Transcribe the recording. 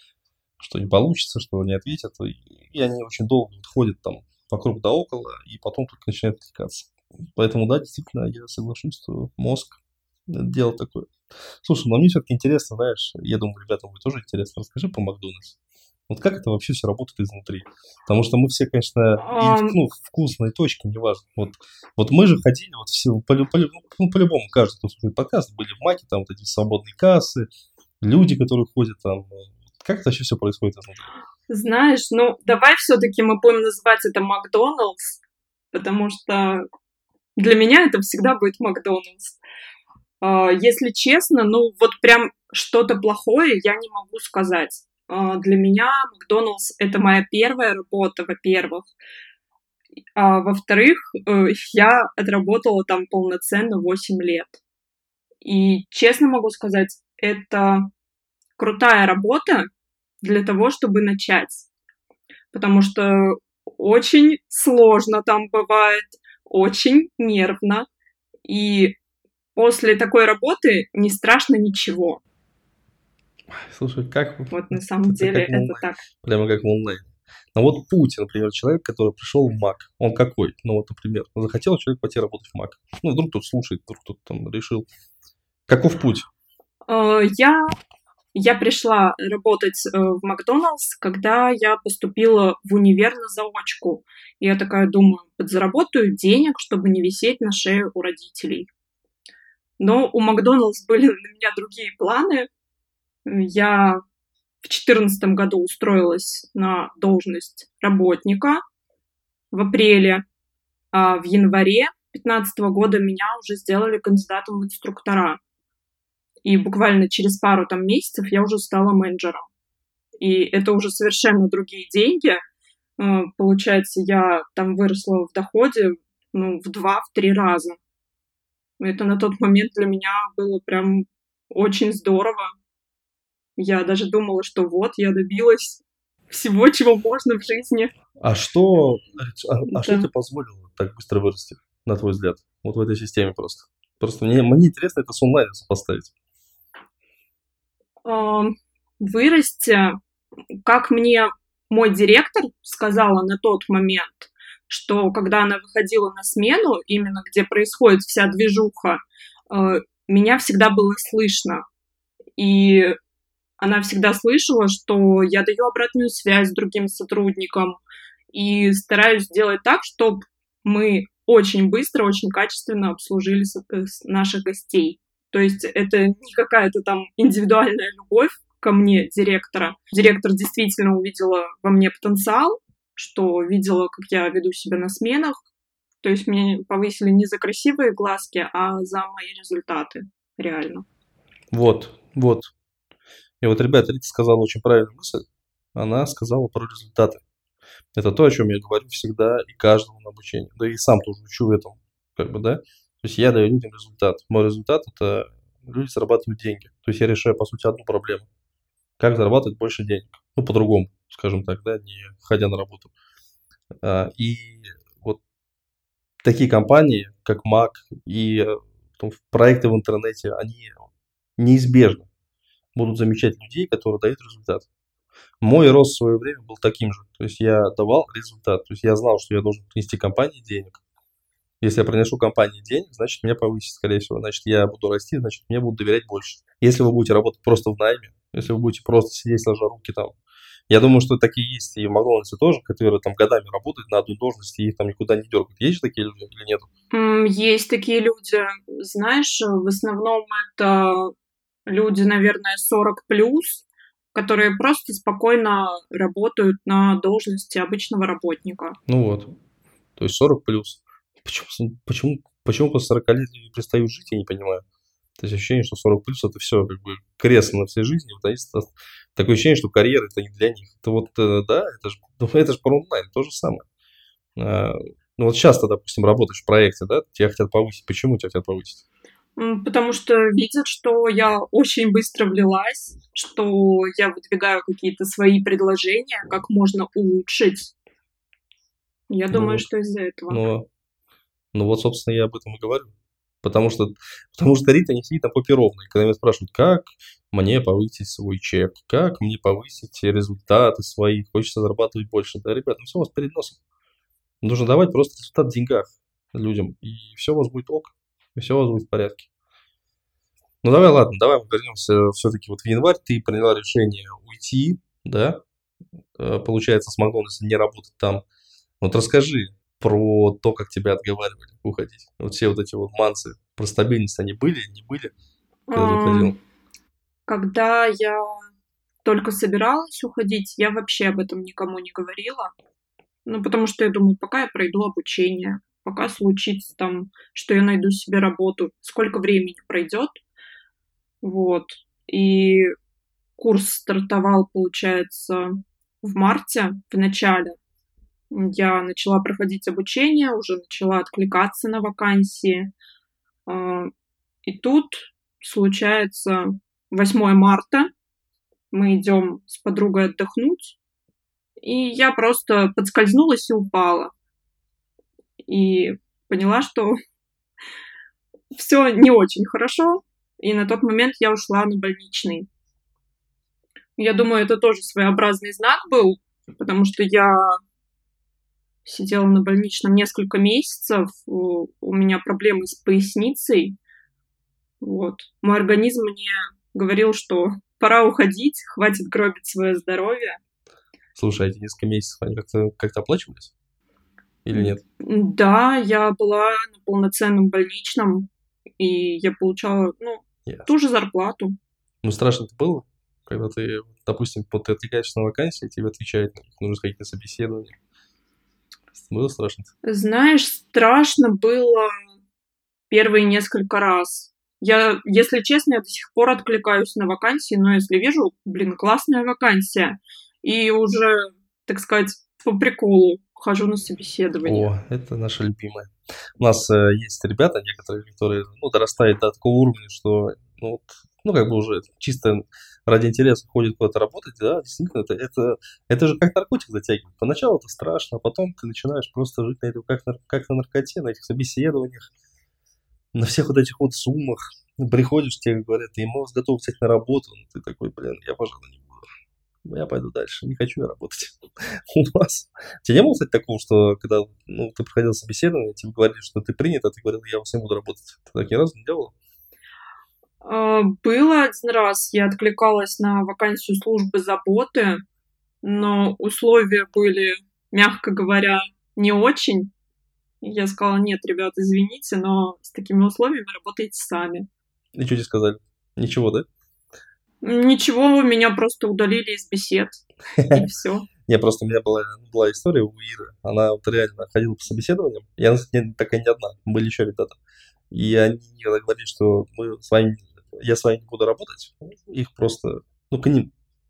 что не получится, что не ответят, и они очень долго ходят там вокруг да около, и потом только начинают отвлекаться. Поэтому, да, действительно, я соглашусь, что мозг дело такое. Слушай, но мне все-таки интересно, знаешь, я думаю, ребятам будет тоже интересно. Расскажи по Макдональдс. Вот как это вообще все работает изнутри? Потому что мы все, конечно, um... ну, вкусные точки, неважно. Вот, вот мы же ходили, вот все, по, по, ну, по-любому, каждый, кто слушает подкаст, были в Маке, там вот эти свободные кассы, люди, которые ходят там. Как это вообще все происходит изнутри? Знаешь, ну, давай все-таки мы будем называть это Макдоналдс, потому что для меня это всегда будет Макдоналдс. А, если честно, ну, вот прям что-то плохое я не могу сказать. А, для меня Макдоналдс — это моя первая работа, во-первых. А во-вторых, э, я отработала там полноценно 8 лет. И честно могу сказать, это крутая работа для того, чтобы начать. Потому что очень сложно там бывает, очень нервно. И после такой работы не страшно ничего. Слушай, как... Вот на самом это деле это так. Прямо как в онлайн. Но вот путь, например, человек, который пришел в МАК, он какой? Ну вот, например, захотел человек пойти работать в МАК. Ну, вдруг кто-то слушает, вдруг кто-то там решил. Каков путь? Э, я, я пришла работать э, в Макдоналдс, когда я поступила в универ на заочку. Я такая думаю, подзаработаю денег, чтобы не висеть на шее у родителей. Но у Макдоналдс были на меня другие планы, я в 2014 году устроилась на должность работника в апреле, а в январе 2015 года меня уже сделали кандидатом в инструктора. И буквально через пару там месяцев я уже стала менеджером. И это уже совершенно другие деньги. Э, получается, я там выросла в доходе ну, в два-три раза. Это на тот момент для меня было прям очень здорово. Я даже думала, что вот, я добилась всего, чего можно в жизни. А что, а, а да. что тебе позволило так быстро вырасти, на твой взгляд? Вот в этой системе просто. Просто мне, мне интересно это с онлайном сопоставить. Вырасти, как мне мой директор сказала на тот момент, что когда она выходила на смену, именно где происходит вся движуха, э, меня всегда было слышно. И она всегда слышала, что я даю обратную связь другим сотрудникам и стараюсь сделать так, чтобы мы очень быстро, очень качественно обслужили э, наших гостей. То есть это не какая-то там индивидуальная любовь ко мне, директора. Директор действительно увидела во мне потенциал, что видела, как я веду себя на сменах. То есть меня повысили не за красивые глазки, а за мои результаты. Реально. Вот, вот. И вот, ребята, Рита сказала очень правильную мысль. Она сказала про результаты. Это то, о чем я говорю всегда и каждому на обучении. Да и сам тоже учу в этом. Как бы, да? То есть я даю людям результат. Мой результат – это люди зарабатывают деньги. То есть я решаю, по сути, одну проблему. Как зарабатывать больше денег. Ну, по-другому, скажем так, да, не ходя на работу. А, и вот такие компании, как Mac и э, проекты в интернете, они неизбежно будут замечать людей, которые дают результат. Мой рост в свое время был таким же. То есть я давал результат. То есть я знал, что я должен принести компании денег. Если я принесу компании денег, значит, меня повысит, скорее всего. Значит, я буду расти, значит, мне будут доверять больше. Если вы будете работать просто в найме, если вы будете просто сидеть сложа руки там, я думаю, что такие есть и в Макдональдсе тоже, которые там годами работают на одной должности и их там никуда не дергают. Есть такие люди или нет? Есть такие люди. Знаешь, в основном это люди, наверное, 40 плюс, которые просто спокойно работают на должности обычного работника. Ну вот. То есть 40 плюс. Почему, почему, почему после 40 лет люди перестают жить, я не понимаю. То есть ощущение, что 40 плюс это все как бы крест на всей жизни. Вот, есть такое ощущение, что карьера это не для них. Это вот, э, да, это же, это же про онлайн, то же самое. А, ну вот сейчас ты, допустим, работаешь в проекте, да, тебя хотят повысить. Почему тебя хотят повысить? Потому что видят, что я очень быстро влилась, что я выдвигаю какие-то свои предложения, как можно улучшить. Я ну, думаю, что из-за этого. Ну, ну вот, собственно, я об этом и говорю. Потому что, потому что Рита не сидит на попе ровно. И когда меня спрашивают, как мне повысить свой чек, как мне повысить результаты свои, хочется зарабатывать больше. Да, ребят, ну все у вас перед носом. Нужно давать просто результат в деньгах людям, и все у вас будет ок, и все у вас будет в порядке. Ну давай, ладно, давай мы вернемся все-таки вот в январь. Ты приняла решение уйти, да? Э, получается, с не работать там. Вот расскажи, про то, как тебя отговаривали уходить. Вот все вот эти вот мансы про стабильность, они были, не были, когда ты уходил? Когда я только собиралась уходить, я вообще об этом никому не говорила. Ну, потому что я думаю, пока я пройду обучение, пока случится там, что я найду себе работу, сколько времени пройдет. Вот. И курс стартовал, получается, в марте, в начале я начала проходить обучение, уже начала откликаться на вакансии. А, и тут случается 8 марта, мы идем с подругой отдохнуть, и я просто подскользнулась и упала. И поняла, что все не очень хорошо, и на тот момент я ушла на больничный. Я думаю, это тоже своеобразный знак был, потому что я сидела на больничном несколько месяцев, у меня проблемы с поясницей. Вот. Мой организм мне говорил, что пора уходить, хватит гробить свое здоровье. Слушай, эти несколько месяцев они как-то как оплачивались? Или нет? Да, я была на полноценном больничном, и я получала, ну, yes. ту же зарплату. Ну, страшно это было? Когда ты, допустим, вот ты отвлекаешься на вакансии, тебе отвечают, нужно какие-то собеседования. Было страшно? Знаешь, страшно было первые несколько раз. Я, если честно, я до сих пор откликаюсь на вакансии, но если вижу, блин, классная вакансия, и уже, так сказать, по приколу хожу на собеседование. О, это наша любимая. У нас э, есть ребята некоторые, которые ну, дорастают до такого уровня, что ну, вот, ну, как бы уже чисто ради интереса ходит куда-то работать, да, действительно, это, это, это же как наркотик затягивает. Поначалу это страшно, а потом ты начинаешь просто жить на этом, как, на, как на наркоте, на этих собеседованиях, на всех вот этих вот суммах. Приходишь, тебе говорят, ты ему готов взять на работу, ну, ты такой, блин, я, пожалуй, не буду. Я пойду дальше, не хочу я работать. У вас. Тебе не было, кстати, такого, что когда ну, ты проходил собеседование, тебе говорили, что ты принят, а ты говорил, я вас не буду работать. Ты так ни разу не делал? А, было один раз, я откликалась на вакансию службы заботы, но условия были, мягко говоря, не очень. Я сказала, нет, ребят, извините, но с такими условиями работаете сами. И что тебе сказали? Ничего, да? Ничего, меня просто удалили из бесед, и все. Не, просто у меня была, была история у Иры. Она вот реально ходила по собеседованиям. Я, кстати, такая не одна. Были еще ребята. И они говорили, что мы с вами, я с вами не буду работать. Их просто, ну, к ним